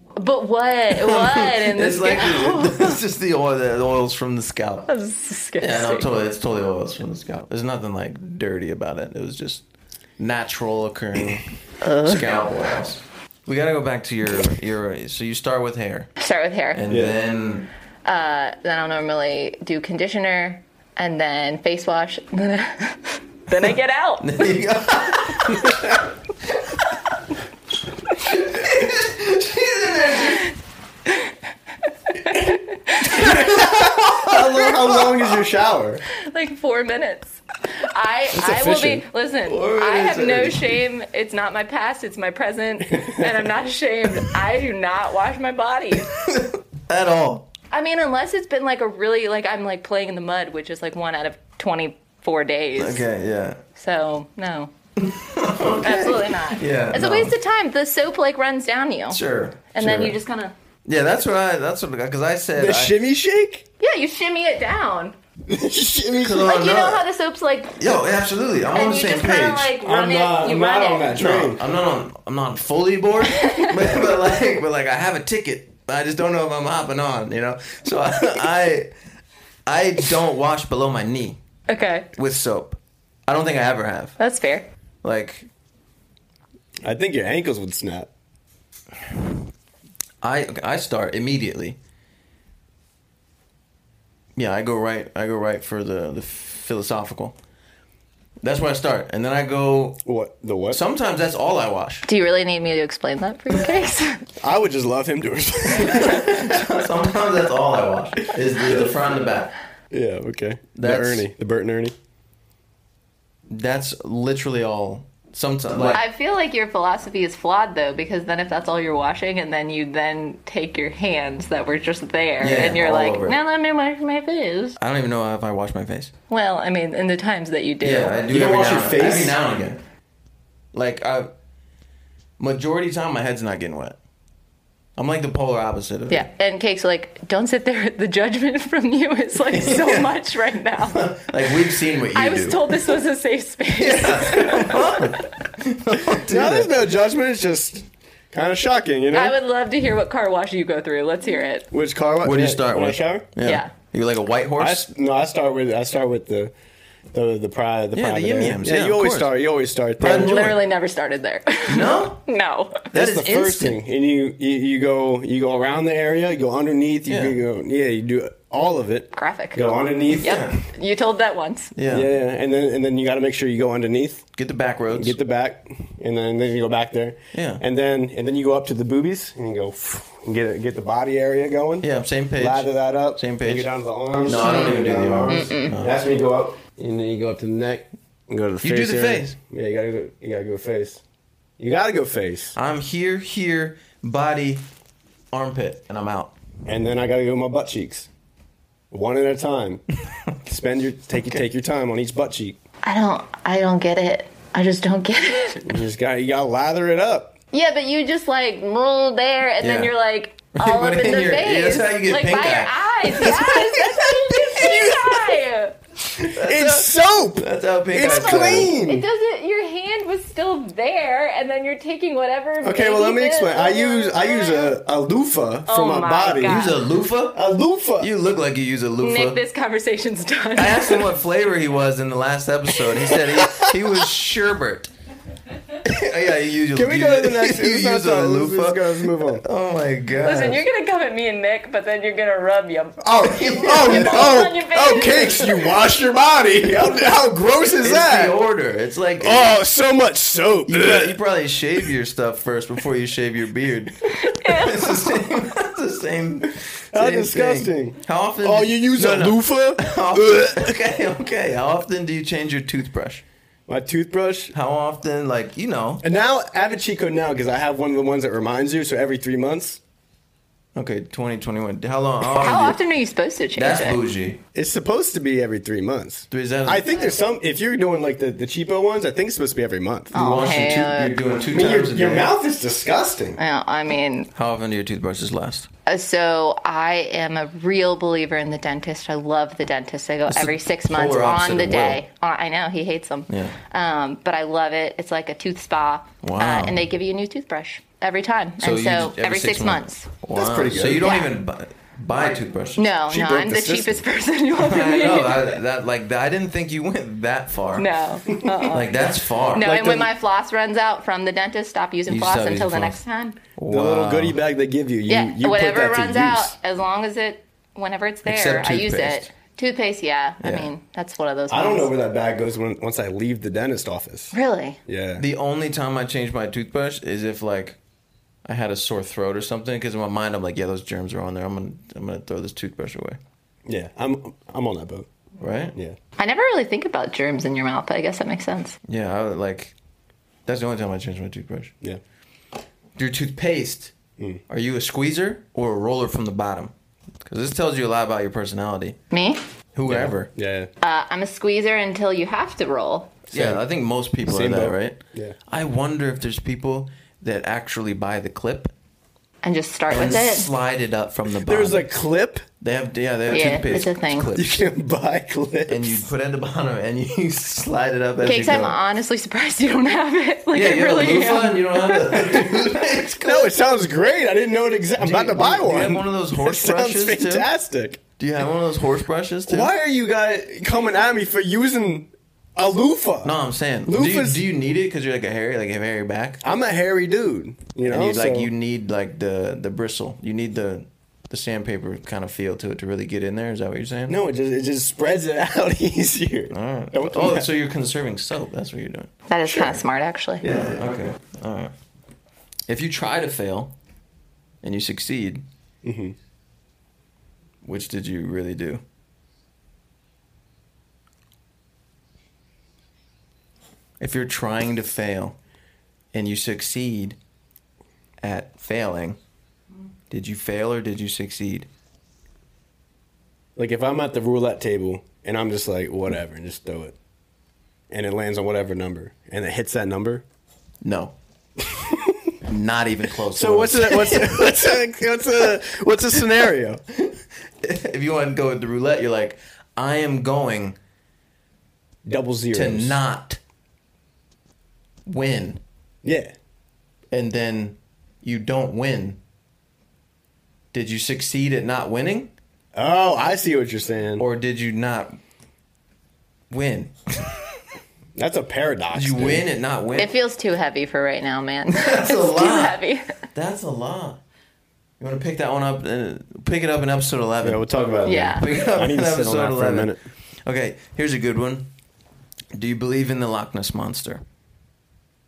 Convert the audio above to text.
But what? What? in It's this like game? it's just the oil, the oils from the scalp. That's disgusting. Yeah, no, totally. It's totally oils from the scalp. There's nothing like dirty about it. It was just natural occurring Uh. scalp oils. We gotta go back to your your. So you start with hair, Start with hair. Uh, and Yeah. then then I'll normally do conditioner and then face wash. Then I, then I get out. she just How long, how long is your shower? like four minutes. I I efficient. will be listen. Four I minutes have no already. shame. It's not my past. It's my present, and I'm not ashamed. I do not wash my body. at all. I mean, unless it's been like a really like I'm like playing in the mud, which is like one out of twenty four days. Okay, yeah, So no. Absolutely not. Yeah, It's no. a waste of time. The soap like runs down you. sure. And then sure. you just kind of yeah. That's what I. That's what because I said The I, shimmy shake? yeah, you shimmy it down. shimmy shake? Like, Like you know how the soap's like Yo, absolutely. Oh, I'm on and the you same just kind page. of like run I'm it, not, you I'm run not it. on that train. I'm not on. I'm not on fully board, but, but like, but like, I have a ticket. I just don't know if I'm hopping on, you know. So I, I don't wash below my knee Okay, with soap. I don't think I ever have. that's fair. Like I think your ankles would snap. I I start immediately. Yeah, I go right. I go right for the the philosophical. That's where I start, and then I go. What the what? Sometimes that's all I wash. Do you really need me to explain that for you guys? I would just love him to. explain. Sometimes that's all I wash is the, the front and the back. yeah. Okay. the That's- Ernie, the Bert and Ernie. That's literally all. Sometimes like, I feel like your philosophy is flawed though, because then if that's all you're washing, and then you then take your hands that were just there, Yeah, and you're all like, over it. no, let me wash my face. I don't even know if I wash my face. Well, I mean, in the times that you do, Yeah, I do. You don't every wash now your and- face? every now and again. Like I, majority of the time my head's not getting wet. I'm like the polar opposite of it. Yeah, and Cake's like, don't sit there. The judgment from you is like so much right now. Like we've seen what you I do. was told this was a safe space. No, there's no judgment. It's just kind of shocking, you know. I would love to hear what car wash you go through. Let's hear it. Which car? What do you start when with? I shower? Yeah. Yeah. You like a white I horse? s- no, I start with I start with the the the pride the Yeah, the private yum area. yums, Yeah, yeah, you of always course. start. You always start. Pride There. and joy. Literally never started there. no. no. That's That the is first instant. thing, and you, you you go you go around the area, you go underneath, you Yeah. go- you go yeah, you do all of it. Graphic. Go underneath. Yep. You told that once. Yeah. Yeah, yeah, and then and then you got to make sure you go underneath, Get the back roads. get the back, and then then you go back there. Yeah. and then and then you go up to the boobies and you go and get it, get the body area going. yeah, same page. lather that up. Same You page. go down to the arms. No, I don't even do Down the to arms. That's when you go up, and then you go up to the neck. And go to the You do face the area. face. Yeah, you gotta go. You gotta go face. You gotta go face, I'm here, here, body, armpit, and I'm out. and then I gotta go my butt cheeks, one at a time. Spend your take your take your time on each butt cheek. I don't. I don't get it. I just don't get it. You just got you gotta lather it up. Yeah, but you just like roll there, and then Yeah. you're like all But up in, in the your- yeah, face, that's how you get like pink by your eye. eyes. Yes, that's how you get pink eye. It's soap. That's how pink It's I feel. It clean. doesn't. Your hand was still there, and then you're taking whatever. Okay, well let me baby bit explain. I over use I there. use a, a loofah for Oh my, my body. God. Use a loofah? A loofah. You look like you use a loofah. Nick, this conversation's done. I asked him what flavor he was in the last episode. He said he, he was sherbet. yeah, you use Can we you, go to the next? You Let's not use a talk. Let's- let's go. loofah. Let's move on. Oh my god. Listen, you're gonna come at me and Nick, but then you're gonna rub your Oh, oh, on your oh, face. oh, cakes, you wash your body. How, how gross is it's the that? order. It's like Oh, so much soap. You, pro- you Ugh. probably shave your stuff first before you shave your beard. it's the same. It's the same. How same disgusting. Thing. How often? Oh, you use No, a no. loofah? How often- Ugh. okay, okay. How often do you change your toothbrush? My toothbrush. How often, like you know? And now, I have a cheat code now because I have one of the ones that reminds you. So every three months, Okay, twenty twenty one. How long? How often? How do you- often are you supposed to change That's it? bougie. it's supposed to be every three months. Three seven. I think there's some, if you're doing like the, the cheapo ones, I think it's supposed to be every month. you Oh, wash your hell. tooth. You're doing two I mean, your, times a day. your mouth is disgusting. Well, I mean, How often do your toothbrushes last? uh, so I am a real believer in the dentist. I love the dentist. I go every six months polar opposite on the of day. Uh, I know he hates them, Yeah. um, but I love it. It's like a tooth spa, Wow. uh, and they give you a new toothbrush every time. and you so just- every, six, months. That's Wow. pretty So good. you don't Yeah. even buy, buy toothbrushes. No, She no, broke I'm the the, system. cheapest person you'll ever I meet. know I, that. Like I didn't think you went that far. No, uh-uh. Like that's far. no. Like and when the- my floss runs out from the dentist, stop using You floss stop using until the floss. next time. The little goodie bag they give you, you, Yeah, you put whatever that to runs use. out, as long as it, whenever it's there, Except I use toothpaste. it. Toothpaste, yeah. I Yeah. mean, that's one of those. I don't know ones. where that bag goes when, once I leave the dentist office. Really? Yeah. The only time I change my toothbrush is if like I had a sore throat or something. Because in my mind, I'm like, yeah, those germs are on there. I'm gonna I'm gonna throw this toothbrush away. yeah. I'm I'm on that boat. Right? Yeah. I never really think about germs in your mouth, but I guess that makes sense. Yeah. I would, like that's the only time I change my toothbrush. Yeah. Your toothpaste. Mm. Are you a squeezer or a roller from the bottom? Because this tells you a lot about your personality. Me? Whoever. Yeah. Uh, I'm a squeezer until you have to roll. Yeah, Same. I think most people Same are that, boat. right? Yeah. I wonder if there's people that actually buy the clip And just start and with it. slide it up from the bottom. There's a clip They have yeah, they have Yeah, toothpaste it's a thing. You clips, can buy clips. and you put it at the bottom and you slide it up as Cakes, you I'm go. honestly surprised you don't have it. Like, yeah, I you really really am. fun. You don't have the no, it sounds great. I didn't know it existed. I'm about to do buy you one. have one of those horse It sounds brushes, too? fantastic. Do you have one of those horse brushes too? Why are you guys coming at me for using a loofah? No, I'm saying. Do you, Loofahs- do you need it because you're like a hairy, like a hairy back? I'm a hairy dude. You know, And you like so- you need like the the bristle. You need the the sandpaper kind of feel to it to really get in there. Is that what you're saying? No, it just it just spreads it out easier. All right. Don't do Oh, that. so you're conserving soap. That's what you're doing. That is kind of smart, actually. Okay. All right. If you try to fail and you succeed, Mm-hmm. which did you really do? If you're trying to fail and you succeed at failing, did you fail or did you succeed? Like if I'm at the roulette table and I'm just like whatever and just throw it, and it lands on whatever number and it hits that number. No. Not even close. to So what what's I'm a, what's a, what's a, what's a what's a scenario? saying. If you want to go with the roulette, you're like, I am going Double zeros. to not win Yeah. and then you don't win did you succeed at not winning Oh, I see what you're saying. or did you not win That's a paradox. did you dude. win at not win It feels too heavy for right now, man. that's a too lot heavy. that's a lot you want to pick that one up uh, pick it up in episode 11 Yeah, we'll talk about it. Yeah. later. pick it up I need in to sit on episode that for a 11 minute. okay here's a good one do you believe in the loch ness monster